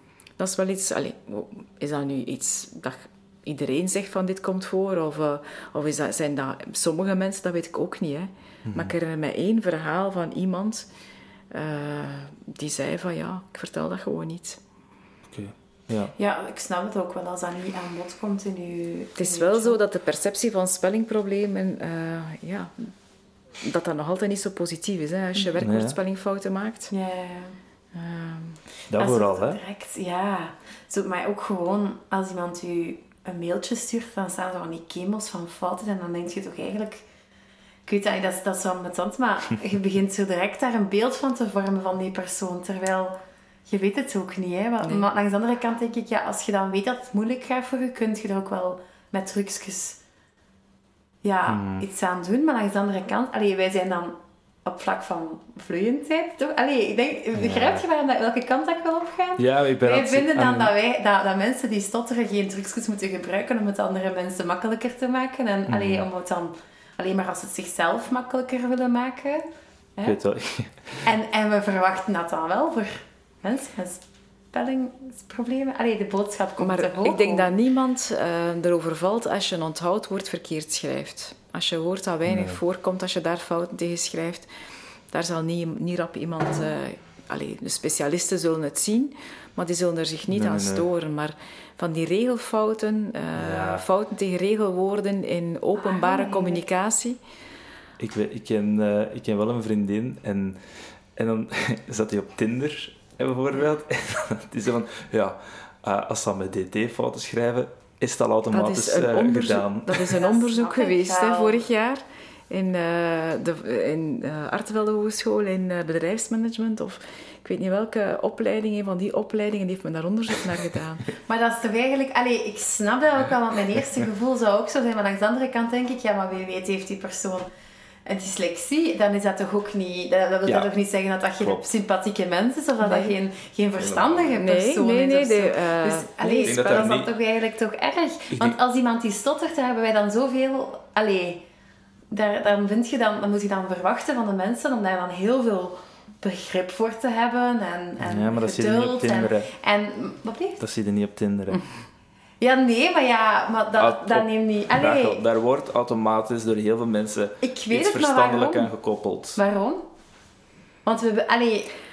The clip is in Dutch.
Dat is wel iets... Allez, is dat nu iets dat iedereen zegt van dit komt voor? Of, uh, of is dat, zijn dat sommige mensen? Dat weet ik ook niet. Hè. Mm. Maar ik herinner me één verhaal van iemand... Uh, die zei van, ja, ik vertel dat gewoon niet. Ja. ja, ik snap het ook wel als dat niet aan bod komt in je. Het is wel zo dat de perceptie van spellingproblemen, uh, ja, dat dat nog altijd niet zo positief is. Hè, als je werkwoordspellingfouten maakt. Ja, ja, ja. dat vooral, hè? Direct, ja. Zo, maar ook gewoon als iemand u een mailtje stuurt, dan staan er van die kemels van fouten en dan denk je toch eigenlijk. Ik weet dat, dat, is, dat is wel met maar je begint zo direct daar een beeld van te vormen van die persoon. Terwijl je weet het ook niet. Hè? Maar, nee. maar langs de andere kant denk ik, ja, als je dan weet dat het moeilijk gaat voor je, kun je er ook wel met trucjes ja, mm. iets aan doen. Maar langs de andere kant, allee, wij zijn dan op vlak van vloeiendheid, toch? Allee, ik denk, begrijp je waar, welke kant dat ik wil opgaan? Ja, ik ben wij vinden dan dat, wij, dat, dat mensen die stotteren geen trucjes moeten gebruiken om het andere mensen makkelijker te maken. En mm. allee, om het dan, alleen maar als ze het zichzelf makkelijker willen maken. Hè? Ik weet wel. En, en we verwachten dat dan wel voor mensen met spellingsproblemen. Allee, de boodschap komt maar te hoog. ik denk dat niemand uh, erover valt als je een onthoudwoord verkeerd schrijft. Als je woord dat weinig nee. voorkomt, als je daar fouten tegen schrijft, daar zal niet, niet rap iemand... Uh, allee, de specialisten zullen het zien, maar die zullen er zich niet nee, aan storen. Maar van die regelfouten, uh, ja. fouten tegen regelwoorden in openbare ah, communicatie... Ik, ik, ken, uh, ik ken wel een vriendin en, en dan zat hij op Tinder bijvoorbeeld. het is van, ja, uh, als ze met dt-fouten schrijven, is dat automatisch dat is uh, gedaan. Dat is een onderzoek geweest hè, vorig jaar in, uh, de in uh, Artevelde Hogeschool in bedrijfsmanagement of ik weet niet welke opleiding, een van die opleidingen heeft men daar onderzoek naar gedaan. maar dat is toch eigenlijk... Allee, ik snap dat ook wel, want mijn eerste gevoel zou ook zo zijn, maar langs de andere kant denk ik, ja, maar wie weet heeft die persoon een dyslexie, dan is dat toch ook niet... Dat, dat wil Ja. toch niet zeggen dat dat geen Klopt. sympathieke mens is, of dat dat Nee. geen, geen verstandige Nee, persoon nee, is nee, zo. eh, dus, nee, allee, ik denk dat dat daar is dan niet- toch eigenlijk toch erg. Want als iemand die stottert, dan hebben wij dan zoveel... Allee, daar, dan, vind je dan, dan moet je dan verwachten van de mensen om daar dan heel veel begrip voor te hebben en, en Ja, maar dat zie je niet op geduld en, en wat blijft? Dat zie je niet op Tinder. Ja, nee, maar ja, maar dat, dat neemt niet... Allee, daar wordt automatisch door heel veel mensen ik weet iets het, verstandelijk waarom? aan gekoppeld. Waarom? Want we, we- allee,